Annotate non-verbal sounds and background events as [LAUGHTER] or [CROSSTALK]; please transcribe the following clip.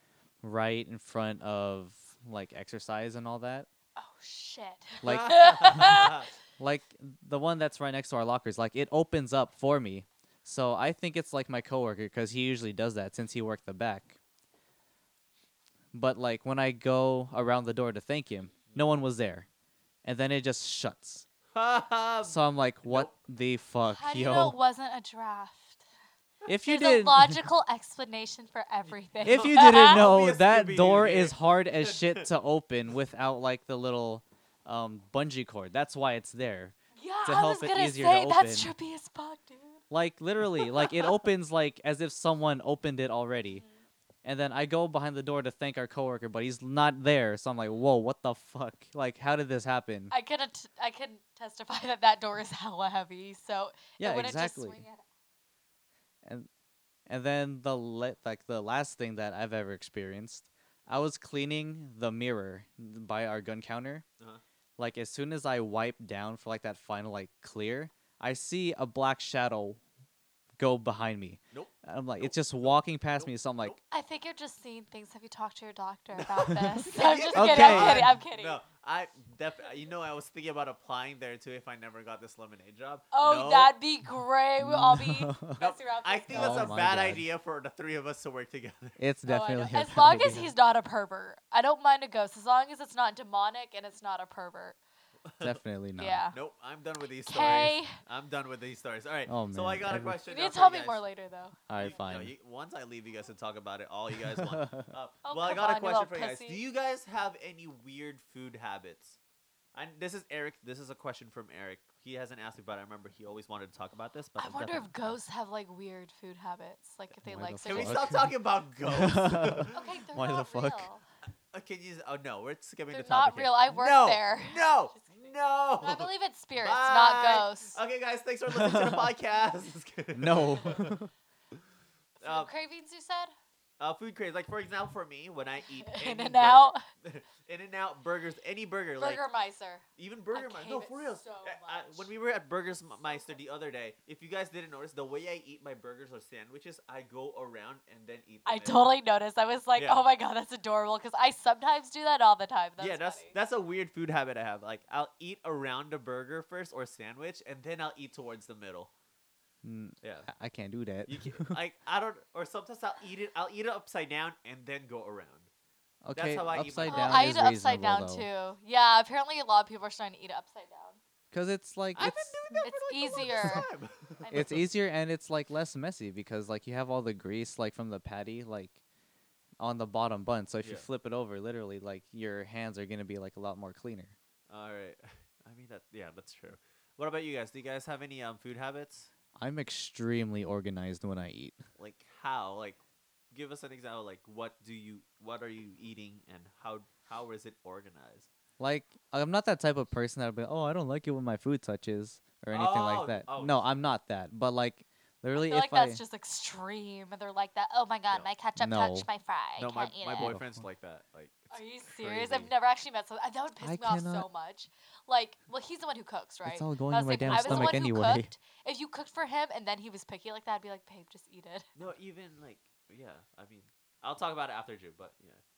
right in front of like exercise and all [LAUGHS] that. Oh shit. Like [LAUGHS] [LAUGHS] [LAUGHS] like the one that's right next to our lockers, like it opens up for me. So I think it's like my coworker because he usually does that since he worked the back. But like when I go around the door to thank him, no one was there, and then it just shuts. So I'm like, what the fuck, How do you know yo? it wasn't a draft? If you There's didn't, [LAUGHS] a logical explanation for everything. [LAUGHS] if you didn't know, Obvious that Scooby-Doo door here. is hard as shit to open without like the little um, bungee cord. That's why it's there. yeah, to I help was it gonna easier to say that's open. trippy as fuck, dude. Like literally, like it opens like as if someone opened it already. And then I go behind the door to thank our coworker, but he's not there. So I'm like, "Whoa, what the fuck? Like, how did this happen?" I could att- I could testify that that door is [LAUGHS] hella heavy, so it yeah, wouldn't exactly. just swing at And then the le- like the last thing that I've ever experienced, I was cleaning the mirror n- by our gun counter. Uh-huh. Like as soon as I wipe down for like that final like clear, I see a black shadow go behind me. Nope. I'm like, Nope. it's just walking past Nope. me. So I'm like, Nope. I think you're just seeing things. Have you talked to your doctor [LAUGHS] about this? [LAUGHS] I'm just kidding. Okay. I'm kidding. I'm kidding. No, I def- you know I was thinking about applying there too if I never got this lemonade job. Oh, No, that'd be great. "Mm, We'll [LAUGHS] all be No. [LAUGHS] messing around. I with think stuff. Oh [LAUGHS] that's a my bad God. idea for the three of us to work together. it's Oh, I know. definitely. a As long bad as idea." he's not a pervert, I don't mind a ghost. As long as it's not demonic and it's not a pervert. [LAUGHS] definitely not. Yeah. Nope, I'm done with these Okay. stories. I'm done with these stories. All right. Oh, so I man, got a every- question. You now need to for tell me guys. more later, though. All right, You- fine. No, you, once I leave you guys to talk about it, all you [LAUGHS] guys want. Uh, Oh, well, I come got on, a you question for little you guys. Do pussy. you guys have any weird food habits? And this is Eric. This is a question from Eric. He hasn't asked me, but I remember he always wanted to talk about this. But I I'm wonder if definitely not. ghosts have like weird food habits, like if they Why like. the Can we fuck? stop [LAUGHS] talking about ghosts? [LAUGHS] Okay, they're Why the not fuck? real. Uh, Can you? Oh no, we're skipping They're the not topic. here. real. I work no, there. [LAUGHS] No, [LAUGHS] Just kidding. no. I believe it's spirits, Bye. not ghosts. Okay, guys, thanks for listening to [LAUGHS] the podcast. [LAUGHS] Just kidding. no. Food Uh, cravings, you [LAUGHS] said? uh, food craze. Like for example, for me, when I eat [LAUGHS] In any and burger- out. in and out burgers, any burger, like Burgermeister. even Burger Meister. No, crave for it real. so I- I- when much. we were at Burgers M- So Meister good. the other day, if you guys didn't notice, the way I eat my burgers or sandwiches, I go around and then eat. Them I in. totally noticed. I was like, Yeah. oh my god, that's adorable because I sometimes do that all the time. That's yeah, that's funny. that's a weird food habit I have. Like I'll eat around a burger first or sandwich, and then I'll eat towards the middle. Mm, Yeah. I- I can't do that. [LAUGHS] You can, like I don't, or sometimes I'll eat it. I'll eat it upside down and then go around. okay, how I eat my upside burger. Oh, down I is eat it upside down reasonable, though. too. Yeah, apparently a lot of people are starting to eat it upside down. Cause it's like I've it's- been doing that it's for like the [LAUGHS] longest time. I know. [LAUGHS] it's easier and it's like less messy because like you have all the grease like from the patty like on the bottom bun. So if you Yeah. flip it over, literally like your hands are gonna be like a lot more cleaner. All right. I mean that. Yeah, that's true. What about you guys? Do you guys have any um food habits? I'm extremely organized when I eat. Like how? Like, give us an example. Like, what do you? What are you eating? And how? How is it organized? Like I'm not that type of person that'll be oh I don't like it when my food touches or anything Oh, like that. oh, no, just- I'm not that. But like literally, I feel if like I that's just extreme. They're like that. Oh my god, No. my ketchup No. touched my fry. I no, can't my eat my it. boy- boyfriend's like that. Like, it's Are you serious? crazy. I've never actually met someone. That would piss I me off so cannot- much. Like, well, he's the one who cooks, right? it's all And going I right was like, down I was the stomach one who anyway. cooked. If you cooked for him and then he was picky like that, I'd be like, babe, just eat it. No, even like yeah. I mean, I'll talk about it after June, but yeah.